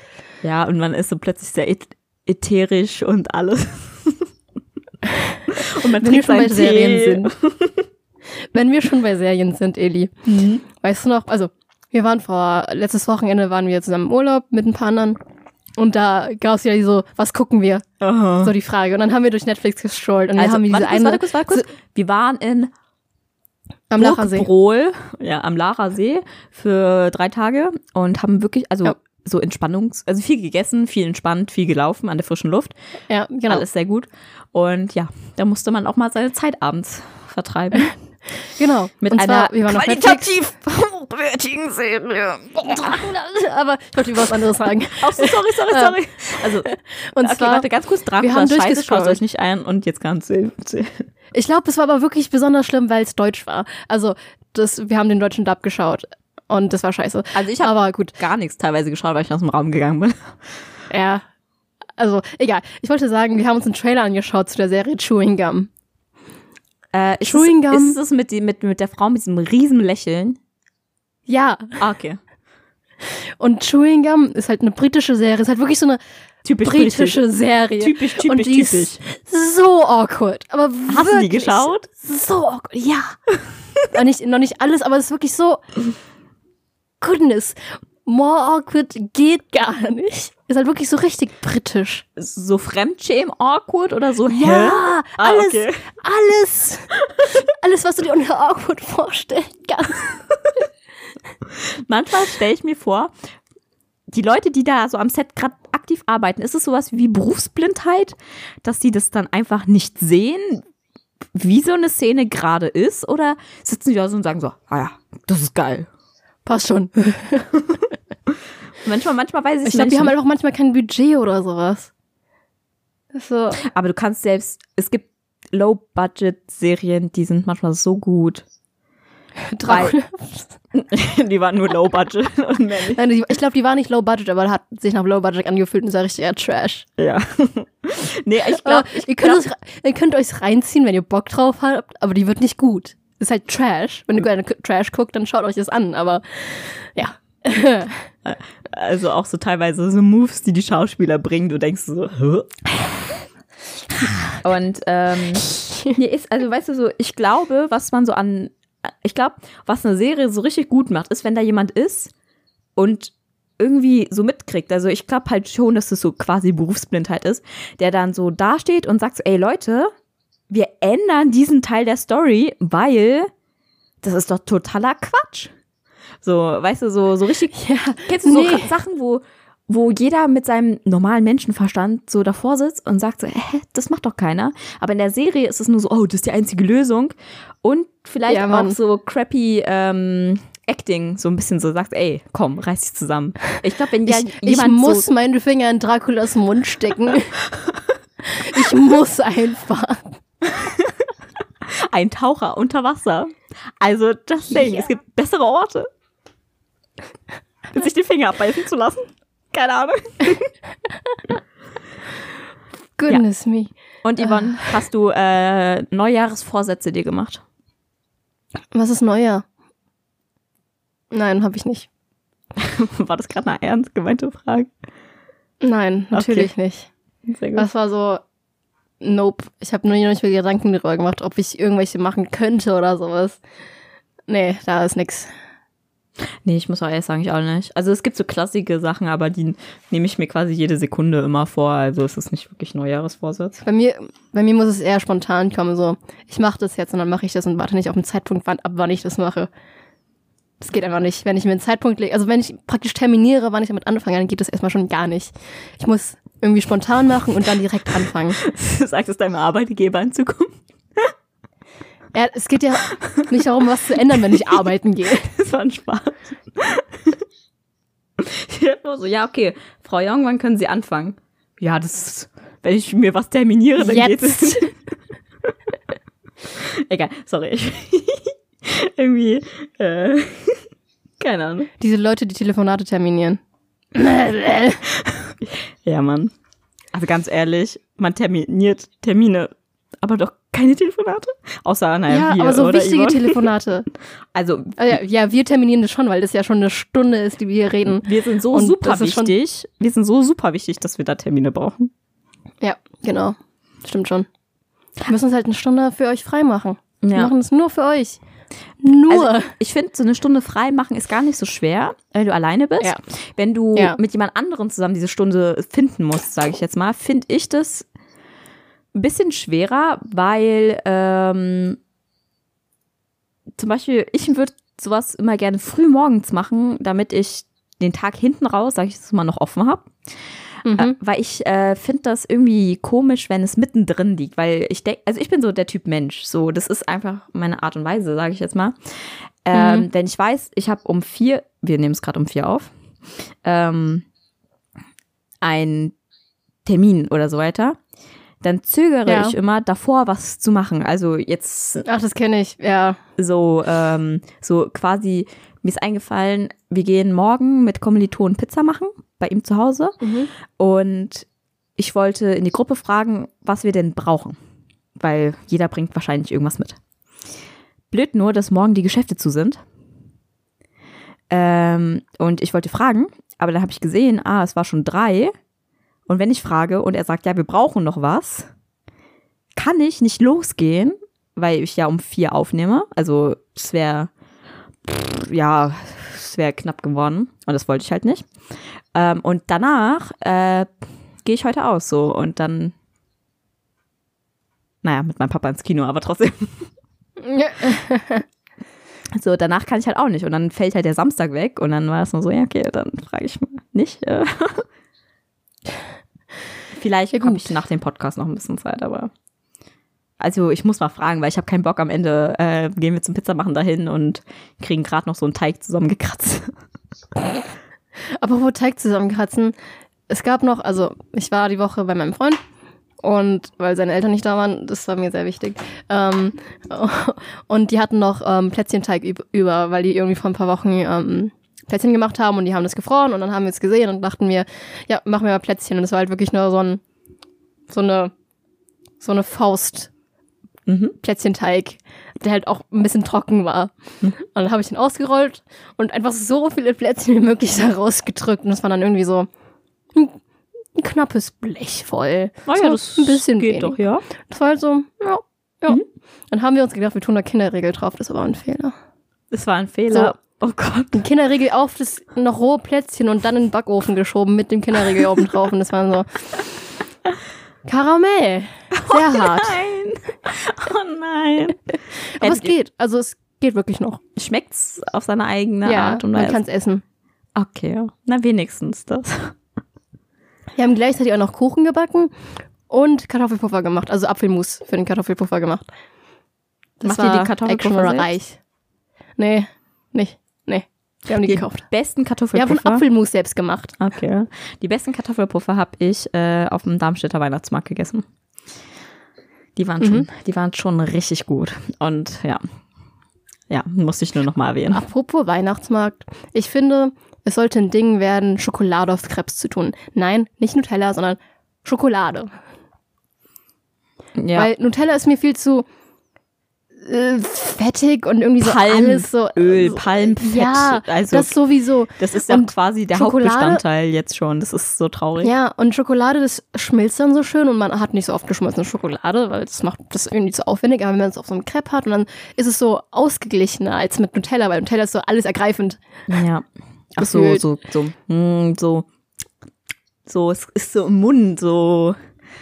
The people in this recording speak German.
Ja, und man ist so plötzlich sehr äth- ätherisch und alles. und man Wenn wir trinkt schon bei seinen Serien sind. Wenn wir schon bei Serien sind, Eli. Mhm. Weißt du noch, also wir waren vor, letztes Wochenende waren wir zusammen im Urlaub mit ein paar anderen. Und da gab es ja so, was gucken wir? Aha. So die Frage. Und dann haben wir durch Netflix gestrollt und Also, haben wir diese warte, eine. warte kurz, warte kurz. Wir waren in Am Lacher See. Brohl, ja, am Lara See für drei Tage und haben wirklich, also Ja. so Entspannungs-, also viel gegessen, viel entspannt, viel gelaufen an der frischen Luft. Ja, genau. Alles sehr gut. Und ja, da musste man auch mal seine Zeit abends vertreiben. Genau. Mit Und einer zwar, wir qualitativ hochwertigen Serie. Aber ich wollte über was anderes sagen. Ach so, sorry, sorry, sorry. Also, Und okay, zwar, warte, ganz kurz, wir Dracula haben ist scheiße, schaut euch nicht ein und jetzt kannst du ich glaube, es war aber wirklich besonders schlimm, weil es deutsch war. Also, das, wir haben den deutschen Dub geschaut. Und das war scheiße. Also ich habe aber gut. gar nichts teilweise geschaut, weil ich aus dem Raum gegangen bin. Ja. Also, egal. Ich wollte sagen, wir haben uns einen Trailer angeschaut zu der Serie Chewing Gum. Äh, ist Chewing es, Gum. Ist es mit, die, mit, mit der Frau mit diesem riesen Lächeln? Ja. Ah, okay. Und Chewing Gum ist halt eine britische Serie. Ist halt wirklich so eine Typisch britische Serie. Typisch, typisch, Und die typisch. ist so awkward. Aber Hast du die geschaut? So awkward. Ja. noch, nicht, noch nicht alles, aber es ist wirklich so. Goodness. More awkward geht gar nicht. Ist halt wirklich so richtig britisch. So Fremdschämen awkward oder so? Hä? Ja, Ah, alles, okay. alles, alles, was du dir unter awkward vorstellen kannst. Manchmal stelle ich mir vor, die Leute, die da so am Set gerade aktiv arbeiten, ist es sowas wie Berufsblindheit, dass die das dann einfach nicht sehen, wie so eine Szene gerade ist? Oder sitzen die da so und sagen so, ah ja, das ist geil. Passt schon. Manchmal, manchmal weiß ich, Ich glaube, nicht. die haben einfach manchmal kein Budget oder sowas. So. Aber du kannst selbst, es gibt Low-Budget-Serien, die sind manchmal so gut. Dracula. die waren nur Low-Budget und mehr nicht. Nein, ich glaube, die war nicht low budget, aber hat sich nach low budget angefühlt und ist ja richtiger Trash. Ja. nee, ich glaube, ich ihr, könnt glaub, ihr könnt euch reinziehen, wenn ihr Bock drauf habt, aber die wird nicht gut. Ist halt Trash. Wenn ihr gerne Trash guckt, dann schaut euch das an, aber ja. also auch so teilweise so Moves, die die Schauspieler bringen, du denkst so, Hä? Und ähm, nee, ist, also weißt du so, ich glaube, was man so an, ich glaube, was eine Serie so richtig gut macht, ist, wenn da jemand ist und irgendwie so mitkriegt. Also ich glaube halt schon, dass es so quasi Berufsblindheit ist, der dann so dasteht und sagt so, ey Leute, wir ändern diesen Teil der Story, weil das ist doch totaler Quatsch. So, weißt du, so, so richtig Ja, Kennst du so Nee. Sachen, wo, wo jeder mit seinem normalen Menschenverstand so davor sitzt und sagt so, hä, das macht doch keiner. Aber in der Serie ist es nur so, oh, das ist die einzige Lösung. Und vielleicht Ja, auch so crappy ähm, Acting, so ein bisschen so sagt, ey, komm, reiß dich zusammen. Ich glaube, wenn ich, ich jemand muss so, meine Finger in Draculas Mund stecken. ich muss einfach. ein Taucher unter Wasser. Also das Ding, Ja. es gibt bessere Orte. sich die Finger abbeißen zu lassen. Keine Ahnung. Goodness me. Und Yvonne, hast du äh, Neujahresvorsätze dir gemacht? Was ist neuer? Nein, habe ich nicht. War das gerade eine ernst gemeinte Frage? Nein, natürlich nicht. Sehr gut. Das war so, nope. Ich habe nur noch nicht mehr Gedanken darüber gemacht, ob ich irgendwelche machen könnte oder sowas. Nee, da ist nix. Nee, ich muss auch ehrlich sagen, ich auch nicht. Also es gibt so klassische Sachen, aber die nehme ich mir quasi jede Sekunde immer vor. Also es ist nicht wirklich Neujahresvorsatz. Bei mir, bei mir muss es eher spontan kommen, so, ich mache das jetzt und dann mache ich das und warte nicht auf den Zeitpunkt, wann, ab wann ich das mache. Das geht einfach nicht. Wenn ich mir einen Zeitpunkt lege, also wenn ich praktisch terminiere, wann ich damit anfange, dann geht das erstmal schon gar nicht. Ich muss irgendwie spontan machen und dann direkt anfangen. Sagt es deinem Arbeitgeber in Zukunft? Ja, es geht ja nicht darum, was zu ändern, wenn ich arbeiten gehe. Das war ein Spaß. Ich hab nur so, ja, okay, Frau Young, wann können Sie anfangen? Ja, das ist, wenn ich mir was terminiere, dann geht es. Jetzt. Egal, sorry. Irgendwie, äh, keine Ahnung. Diese Leute, die Telefonate terminieren. Ja, Mann. Also ganz ehrlich, man terminiert Termine, aber doch keine Telefonate? Außer, naja, Ja, wir, aber so wichtige Yvonne? Telefonate. Also, Ah ja, ja, wir terminieren das schon, weil das ja schon eine Stunde ist, die wir hier reden. wir sind so Und super wichtig. Wir sind so super wichtig, dass wir da Termine brauchen. Ja, genau. Stimmt schon. Wir müssen uns halt eine Stunde für euch freimachen. Wir Ja. machen es nur für euch. Nur. Also, ich finde, so eine Stunde frei machen ist gar nicht so schwer, weil du alleine bist. Ja. Wenn du Ja. mit jemand anderem zusammen diese Stunde finden musst, sage ich jetzt mal, finde ich das ein bisschen schwerer, weil ähm, zum Beispiel, ich würde sowas immer gerne früh morgens machen, damit ich den Tag hinten raus, sag ich es mal, noch offen habe. Mhm. Äh, weil ich äh, finde das irgendwie komisch, wenn es mittendrin liegt, weil ich denke, also ich bin so der Typ Mensch, so das ist einfach meine Art und Weise, sage ich jetzt mal. Ähm, Mhm. Wenn ich weiß, ich habe um vier, wir nehmen es gerade um vier auf, ähm, ein Termin oder so weiter, dann zögere Ja. ich immer davor, was zu machen. Also jetzt Ach, das kenne ich, ja. so, ähm, so quasi, mir ist eingefallen, wir gehen morgen mit Kommilitonen Pizza machen, bei ihm zu Hause. Mhm. Und ich wollte in die Gruppe fragen, was wir denn brauchen. Weil jeder bringt wahrscheinlich irgendwas mit. Blöd nur, dass morgen die Geschäfte zu sind. Ähm, und ich wollte fragen, aber dann habe ich gesehen, ah, es war schon drei. Und wenn ich frage und er sagt, ja, wir brauchen noch was, kann ich nicht losgehen, weil ich ja um vier aufnehme. Also es wäre, ja, es wäre knapp geworden. Und das wollte ich halt nicht. Ähm, und danach äh, gehe ich heute aus so und dann, naja, mit meinem Papa ins Kino, aber trotzdem. So, danach kann ich halt auch nicht. Und dann fällt halt der Samstag weg und dann war es nur so, ja, okay, dann frage ich mal nicht. Äh. Vielleicht Ja, habe ich nach dem Podcast noch ein bisschen Zeit, aber. Also ich muss mal fragen, weil ich habe keinen Bock am Ende, äh, gehen wir zum Pizzamachen dahin und kriegen gerade noch so einen Teig zusammengekratzt. Aber wo Teig zusammenkratzen, es gab noch, also ich war die Woche bei meinem Freund und weil seine Eltern nicht da waren, das war mir sehr wichtig. Ähm, und die hatten noch ähm, Plätzchenteig üb- über, weil die irgendwie vor ein paar Wochen ähm, Plätzchen gemacht haben und die haben das gefroren und dann haben wir es gesehen und dachten wir, ja, machen wir mal Plätzchen. Und es war halt wirklich nur so ein, so eine, so eine Faust Mhm. Plätzchenteig, der halt auch ein bisschen trocken war. Und dann habe ich den ausgerollt und einfach so viele Plätzchen wie möglich da rausgedrückt. Und das war dann irgendwie so ein, ein knappes Blech voll. so ein bisschen wenig. Ah ja. Das war halt so, ja, ja. Mhm. Dann haben wir uns gedacht, wir tun da Kinderriegel drauf. Das war ein Fehler. Es war ein Fehler. Oh Gott. Ein Kinderriegel auf das noch rohe Plätzchen und dann in den Backofen geschoben mit dem Kinderriegel oben drauf. Und das war so Karamell. Sehr hart. Nein. Oh nein. Aber es geht. Also es geht wirklich noch. Schmeckt's auf seine eigene ja, Art und man Weise? kann es essen. Okay, na wenigstens das. Wir haben gleichzeitig auch noch Kuchen gebacken und Kartoffelpuffer gemacht. Also Apfelmus für den Kartoffelpuffer gemacht. Macht ihr die Kartoffelpuffer reich. Nee, nicht. Wir haben die, gekauft. besten Wir haben Kartoffelpuffer. Apfelmus selbst gemacht. Okay. Die besten Kartoffelpuffer habe ich äh, auf dem Darmstädter Weihnachtsmarkt gegessen. Die waren schon, die waren schon richtig gut. Und ja. Ja, musste ich nur noch mal erwähnen. Apropos Weihnachtsmarkt. Ich finde, es sollte ein Ding werden, Schokolade auf Krebs zu tun. Nein, nicht Nutella, sondern Schokolade. Ja. Weil Nutella ist mir viel zu äh, fettig und irgendwie so Palm- alles so. Öl, so, Palmfett, Ja, also- das sowieso. das ist ja quasi der Schokolade- Hauptbestandteil jetzt schon. Das ist so traurig. Ja, und Schokolade, das schmilzt dann so schön und man hat nicht so oft geschmolzene Schokolade, weil das macht das irgendwie zu aufwendig. Aber wenn man es auf so einem Crepe hat und dann ist es so ausgeglichener als mit Nutella, weil Nutella ist so alles ergreifend. Ja. Ach so, so, so, mm, so, so, es ist so im Mund, so.